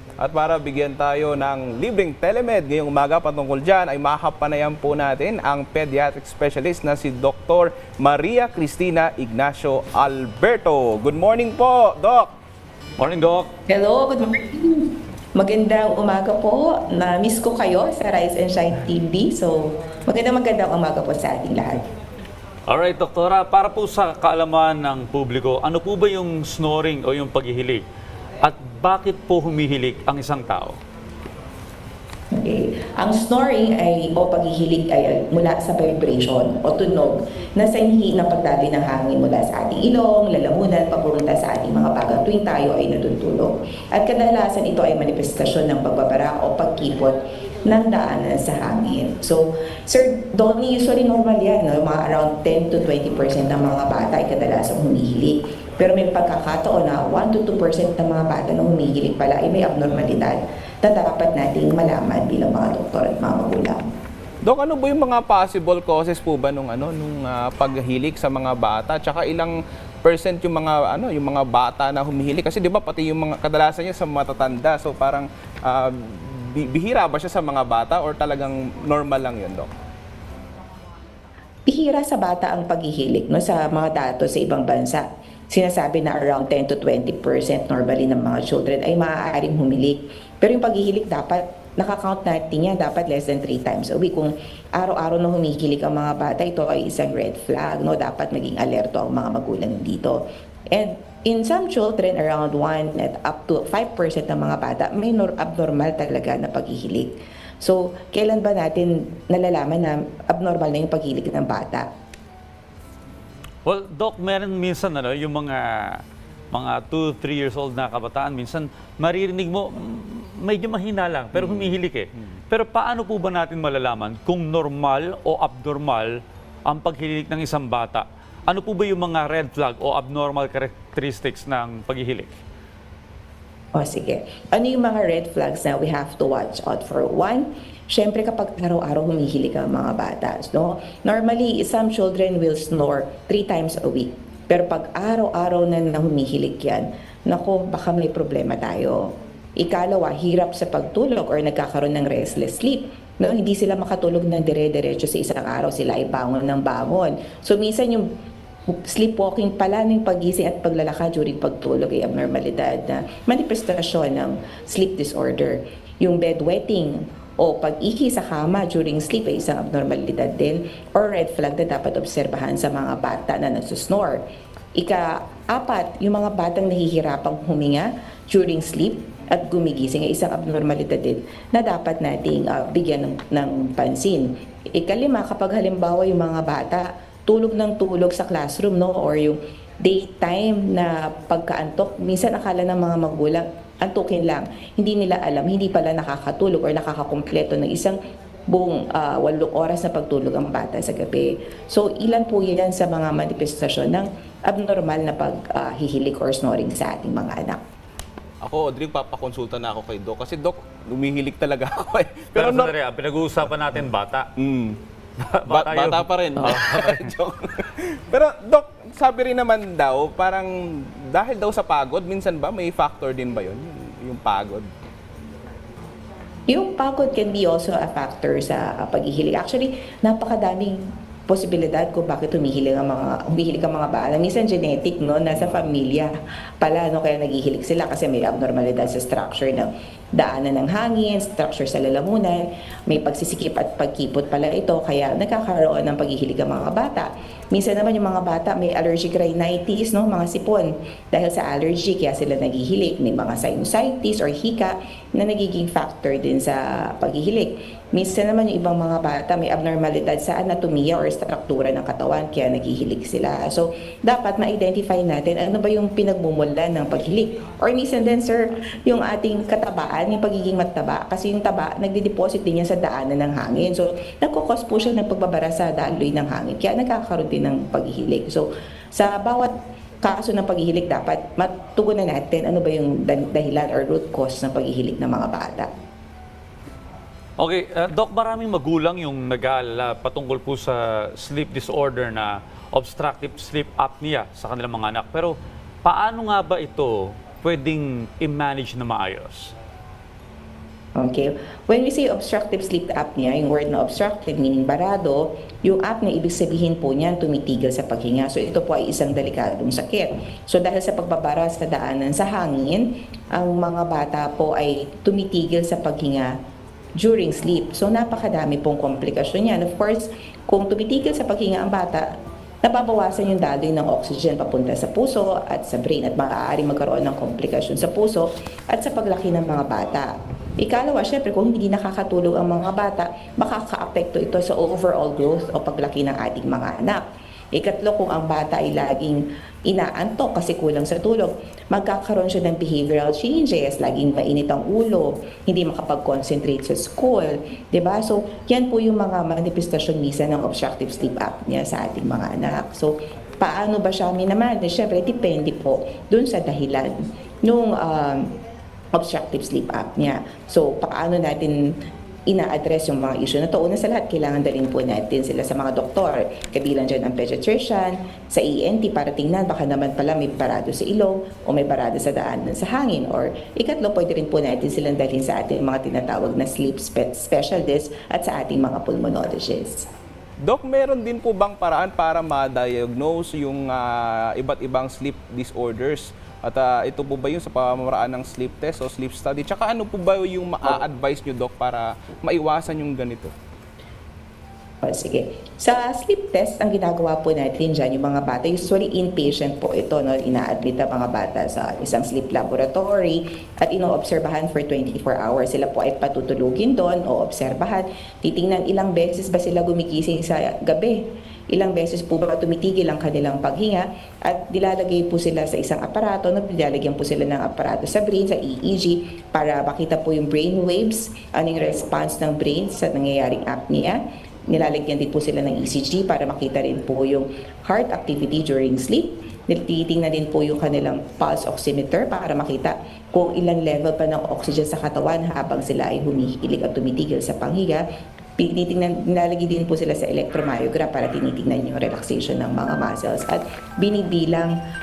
At para bigyan tayo ng libreng telemed ngayong umaga patungkol dyan ay makakapanayan po natin ang pediatric specialist na si Dr. Maria Cristina Ignacio Alberto. Good morning po, Doc! Morning, Doc. Hello, good morning. Magandang umaga po. Na-miss ko kayo sa Rise and Shine TV. So, magandang magandang umaga po sa ating lahat. Alright, doktora, para po sa kaalaman ng publiko, ano po ba yung snoring o yung paghihilik? At bakit po humihilik ang isang tao? Okay. Ang snoring ay o paghihilig ay mula sa vibration o tunog na sanhi ng pagdaloy ng hangin mula sa ating ilong, lalamunan, papunta sa ating mga bagang tuwing tayo ay natutulog. At kadalasan ito ay manifestasyon ng pagbabara o pagkipot ng daanan sa hangin. So, Sir Donnie, usually normal yan, no? mga around 10 to 20% ng mga bata ay kadalasang humihilig. Pero may pagkakataon na 1 to 2% ng mga bata na humihilig pala ay may abnormalidad na dapat nating malaman bilang mga doktor at mga magulang. Doc, ano ba yung mga possible causes po ba nung ano nung ah, paghihilik sa mga bata? Tsaka ilang percent yung mga ano yung mga bata na humihilik kasi 'di ba pati yung mga kadalasan niya sa matatanda. So parang bi- bihira ba siya sa mga bata or talagang normal lang 'yun, Doc? Bihira sa bata ang paghihilig no, sa mga datos sa ibang bansa. Sinasabi na around 10 to 20% normally ng mga children ay maaaring humilik. Pero yung paghihilig dapat, nakakount natin yan, dapat less than 3 times a week. Kung araw-araw na humihilig ang mga bata, ito ay isang red flag. No? Dapat maging alerto ang mga magulang dito. And in some children, around 1 at up to 5% ng mga bata, may nor- abnormal talaga na paghihilig. So, kailan ba natin nalalaman na abnormal na yung paghilig ng bata? Well, Doc, meron minsan ano, yung mga mga 2, 3 years old na kabataan, minsan maririnig mo, mm, medyo mahina lang, pero humihilik eh. Pero paano po ba natin malalaman kung normal o abnormal ang paghihilik ng isang bata? Ano po ba yung mga red flag o abnormal characteristics ng paghihilik? O sige, ano yung mga red flags na we have to watch out for? One, syempre kapag araw-araw humihilig ang mga bata. No? Normally, some children will snore three times a week. Pero pag araw-araw na, na humihilig yan, nako, baka may problema tayo. Ikalawa, hirap sa pagtulog or nagkakaroon ng restless sleep. No, hindi sila makatulog ng dire-diretso sa isang araw, sila ay bangon ng bangon. So minsan yung sleepwalking pala ng pagising at paglalakad during pagtulog ay abnormalidad na manifestasyon ng sleep disorder. Yung bedwetting o pag-ihi sa kama during sleep ay isang abnormalidad din or red flag na dapat obserbahan sa mga bata na nagsusnore. Ika-apat, yung mga batang nahihirapang huminga during sleep at gumigising ay isang abnormalidad din na dapat nating ah, bigyan ng, ng pansin. Ikalima, kapag halimbawa yung mga bata tulog ng tulog sa classroom no or yung daytime na pagkaantok minsan akala ng mga magulang antukin lang hindi nila alam hindi pala nakakatulog or nakakakumpleto ng isang buong ah, walong oras na pagtulog ang bata sa gabi. So ilan po yan sa mga manifestasyon ng abnormal na paghihilik or snoring sa ating mga anak. Ako, Audrey, papakonsulta na ako kay Doc kasi Doc, lumihilig talaga ako eh. Pero, no- sandali, ah, pinag-uusapan natin bata. Mm. Bata Ba- bata pa rin. Joke. Pero Doc, sabi rin naman daw, parang dahil daw sa pagod, minsan ba may factor din ba yun? Yung, pagod? Yung pagod can be also a factor sa uh, paghihilig. Actually, napakadaming posibilidad kung bakit humihilig ang mga humihilig ang mga bata. Minsan genetic no, nasa familia pala no kaya naghihilig sila kasi may abnormalidad sa structure ng daanan ng hangin, structure sa lalamunan, may pagsisikip at pagkipot pala ito kaya nagkakaroon ng paghihilig ang mga bata. Minsan naman yung mga bata may allergic rhinitis, no, mga sipon. Dahil sa allergy kaya sila naghihilig, may mga sinusitis or hika na nagiging factor din sa paghihilig. Minsan naman yung ibang mga bata may abnormalidad sa anatomiya or struktura ng katawan kaya naghihilig sila. So, dapat ma-identify natin ano ba yung pinagmumulan ng paghilig. Or minsan din, sir, yung ating katabaan, yung pagiging mataba. Kasi yung taba, nagdi-deposit din yan sa daanan ng hangin. So, nagkukos po siya ng pagbabara sa daloy ng hangin. Kaya nagkakaroon din ng paghihilig. So, sa bawat kaso ng paghihilik dapat matugunan natin ano ba yung dah- dahilan or root cause ng paghihilik ng mga bata. Okay, uh, Doc, maraming magulang yung nag-aalala patungkol po sa sleep disorder na obstructive sleep apnea sa kanilang mga anak. Pero paano nga ba ito pwedeng i-manage na maayos? Okay. When we say obstructive sleep apnea, yung word na obstructive meaning barado, yung apnea ibig sabihin po niyan tumitigil sa paghinga. So ito po ay isang delikadong sakit. So dahil sa pagbabara sa daanan sa hangin, ang mga bata po ay tumitigil sa paghinga during sleep. So napakadami pong komplikasyon yan. Of course, kung tumitigil sa paghinga ang bata, nababawasan yung daloy ng oxygen papunta sa puso at sa brain at maaari magkaroon ng komplikasyon sa puso at sa paglaki ng mga bata. Ikalawa, syempre kung hindi nakakatulog ang mga bata, makaka-apekto ito sa overall growth o paglaki ng ating mga anak. Ikatlo, kung ang bata ay laging inaantok kasi kulang sa tulog, magkakaroon siya ng behavioral changes, laging mainit ang ulo, hindi makapag-concentrate sa school, ba? So, yan po yung mga manifestasyon misa ng obstructive sleep apnea sa ating mga anak. So, paano ba siya minamanage? Siyempre, depende po dun sa dahilan nung um, obstructive sleep apnea. So, paano natin ina-address yung mga issue na to. Una sa lahat, kailangan dalhin po natin sila sa mga doktor. Kabilang dyan ang pediatrician, sa ENT para tingnan baka naman pala may barado sa ilong o may barado sa daan sa hangin. Or ikatlo, pwede rin po natin silang dalhin sa ating mga tinatawag na sleep spe- specialist at sa ating mga pulmonologists. Doc, meron din po bang paraan para ma-diagnose yung ah, iba't ibang sleep disorders? At ah, ito po ba yung sa pamamaraan ng sleep test o sleep study? Tsaka ano po ba yung ma-advise nyo, Doc, para maiwasan yung ganito? O, sige. Sa sleep test, ang ginagawa po natin dyan, yung mga bata, usually inpatient po ito, no? ina-admit ang mga bata sa isang sleep laboratory at ino-obserbahan for 24 hours. Sila po ay patutulugin doon o obserbahan. Titingnan ilang beses ba sila gumigising sa gabi. Ilang beses po ba tumitigil ang kanilang paghinga at nilalagay po sila sa isang aparato, no? nilalagyan po sila ng aparato sa brain, sa EEG, para makita po yung brain waves, anong response ng brain sa nangyayaring apnea nilalagyan din po sila ng ECG para makita rin po yung heart activity during sleep. Nititingnan din po yung kanilang pulse oximeter para makita kung ilang level pa ng oxygen sa katawan habang sila ay humihilig at tumitigil sa panghiga. Tinitingnan, nilalagay din po sila sa electromyogram para tinitingnan yung relaxation ng mga muscles at binibilang